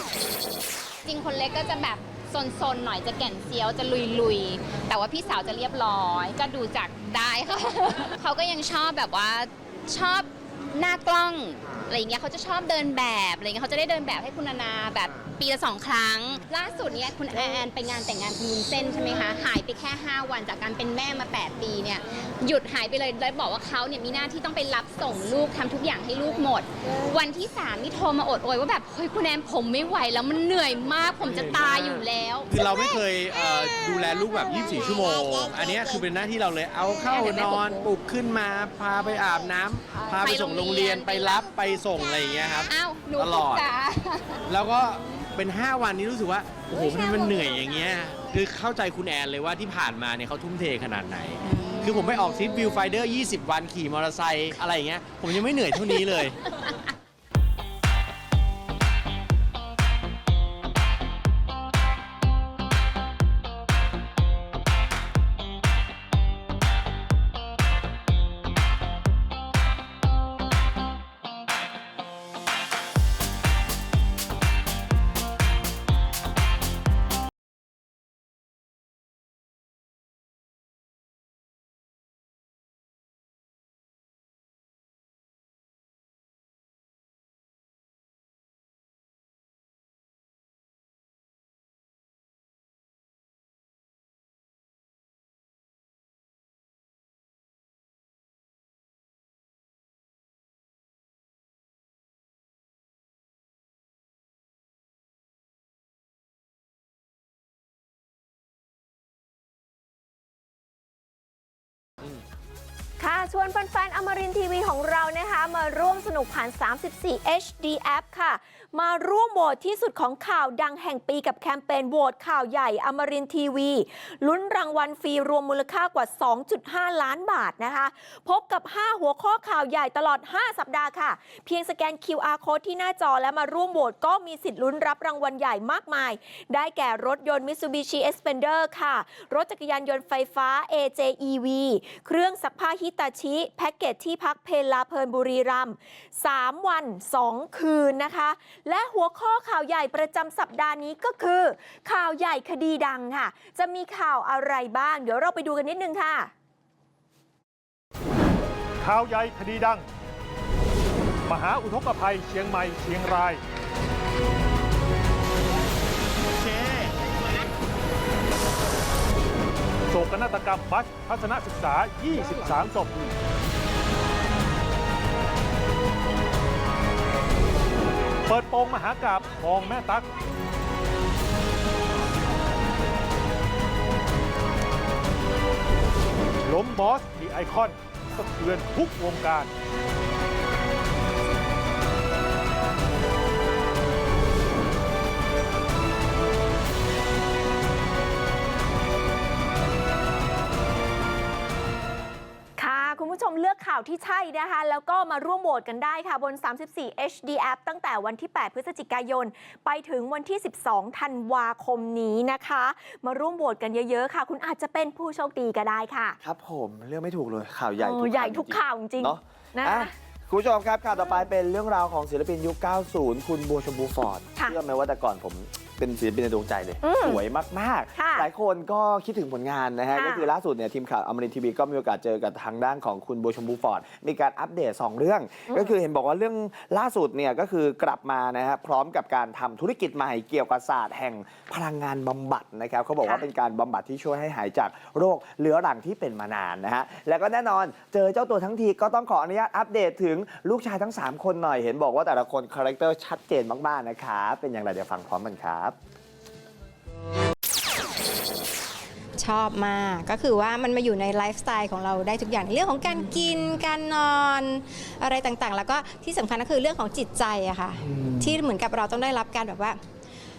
จริงคนเล็กก็จะแบบซนๆหน่อยจะแก่นเซียวจะลุยๆ แต่ว่าพี่สาวจะเรียบร้อย ก็ดูจากได้ค่ะ เขาก็ยังชอบแบบว่า ชอบหน้ากล้องอะไรอย่างเงี้ยเขาจะชอบเดินแบบอะไรเงี้ยเขาจะได้เดินแบบให้คุณนานาแบบ ปีละสองครั้ง ล่าสุดเนี้ยคุณแอนไปงานแต่งงานคุณวุ้นเส้นใช่ไหมคะหายไปแค่ 5 วันจากการเป็นแม่มา 8 ปีเนี่ยหยุดหายไปเลยแล้วบอกว่าเขาเนี่ยมีหน้าที่ต้องไปรับส่งลูกทำทุกอย่างให้ลูกหมด วันที่สามนี่โทรมาอดโอยว่าแบบเฮ้ยคุณแอนผมไม่ไหวแล้วมันเหนื่อยมากผมจะตายอยู่แล้วคือเราไม่เคยเอ่อดูแลลูกแบบ 24 ชั่วโมง อันเนี้ยคือเป็นหน้าที่เราเลยเอาเข้านอนปลุกขึ้นมาพาไปอาบน้ำพาไปส่งโรงเรียนไปรับไปส่งอะไรอย่างเงี้ยครับ อ้าวหนูตลอดจ๋าแล้วก็เป็น 5 วันนี้รู้สึกว่าโอ้โหมันมันเหนื่อยอย่างเงี้ยคือเข้าใจคุณแอนเลยว่าที่ผ่านมาเนี่ยเขาทุ่มเทขนาดไหน คือผมไปออกทริปวิวไฟเดอร์ 20 วันขี่มอเตอร์ไซค์อะไรอย่างเงี้ยผมยังไม่เหนื่อยเท่านี้เลย ชวนแฟนๆอมรินทีวีของเรานะคะ มาร่วมสนุกผ่าน 34 HD App ค่ะ มาร่วมโหวตที่สุดของข่าวดังแห่งปีกับแคมเปญโหวตข่าวใหญ่อมรินทีวีลุ้นรางวัลฟรีรวมมูลค่ากว่า 2.5 ล้านบาทนะคะ พบกับ 5 หัวข้อข่าวใหญ่ตลอด 5 สัปดาห์ค่ะ เพียงสแกน QR code ที่หน้าจอและมาร่วมโหวตก็มีสิทธิ์ลุ้นรับรางวัลใหญ่มากมาย ได้แก่รถยนต์ Mitsubishi Xpander ค่ะ รถจักรยานยนต์ไฟฟ้า AJEV เครื่องซักผ้าฮิตาชิแพ็กเกจที่พักเพลาเพลินบุรีรัมย์3วัน 2 คืนนะคะ และหัวข้อข่าวใหญ่ประจำสัปดาห์นี้ก็คือ ข่าวใหญ่คดีดังค่ะ จะมีข่าวอะไรบ้าง เดี๋ยวเราไปดูกันนิดนึงค่ะ ข่าวใหญ่คดีดัง มหาอุทกภัยเชียงใหม่เชียงราย โศกนาฏกรรมบัสทัศนศึกษา 23 ศพ เปิดโปงมหากราบมองแม่ตัก ล้มบอสทีไอคอนสะเทือนทุกวงการ ผู้ชมเลือกข่าวที่ใช่นะคะ แล้วก็มาร่วมโหวตกันได้ค่ะบน 34 HD App ตั้งแต่วันที่ 8 พฤศจิกายน ไปถึงวันที่ 12 ธันวาคมนี้นะคะ มาร่วมโหวตกันเยอะๆ ค่ะ คุณอาจจะเป็นผู้โชคดีก็ได้ค่ะ ครับผมเรื่องไม่ถูกเลยข่าวใหญ่เอทุอกใหญ่ทุกจริงข่าวจริงเนาะๆนะอะคะคุณผู้ชมครับข่าวต่อไปเป็นเรื่องราวของศิลปินยุค 90 คุณบัวชมพูฟอร์ดค่ะ เชื่อไหมว่าแต่ก่อนผม เป็นศิลปินในดวงใจเลย อืมสวยมากค่ะๆ หลายคนก็คิดถึงผลงานนะฮะ ค่ะก็คือล่าสุดเนี่ยทีมข่าวอมรินทีวีก็มีโอกาสเจอกับทางด้านของคุณโบวชมพูฟอร์ด มีการอัปเดต 2 เรื่อง ก็คือเห็นบอกว่าเรื่องล่าสุดเนี่ยก็คือกลับมานะฮะพร้อมกับการทำธุรกิจใหม่เกี่ยวกับศาสตร์แห่งพลังงานบำบัดนะครับเขาบอกว่าค่ะ เป็นการบำบัดที่ช่วยให้หายจากโรคเรื้อรังที่เป็นมานานนะฮะแล้วก็แน่นอนเจอเจ้าตัวทั้งทีก็ต้องขออนุญาตอัปเดตถึงลูกชายทั้ง3คนหน่อยเห็นบอกว่าแต่ละคนคาแรคเตอร์ชัดเจนมากๆนะครับเป็นอย่างไรเดี๋ยวฟังพร้อมกันครับชอบมากก็คือว่ามันมาอยู่ในไลฟ์สไตล์ของเราได้ทุกอย่างในเรื่องของการกินการนอนอะไรต่างๆ แล้วก็ที่สำคัญก็คือเรื่องของจิตใจอะค่ะ ที่เหมือนกับเราต้องได้รับการแบบว่า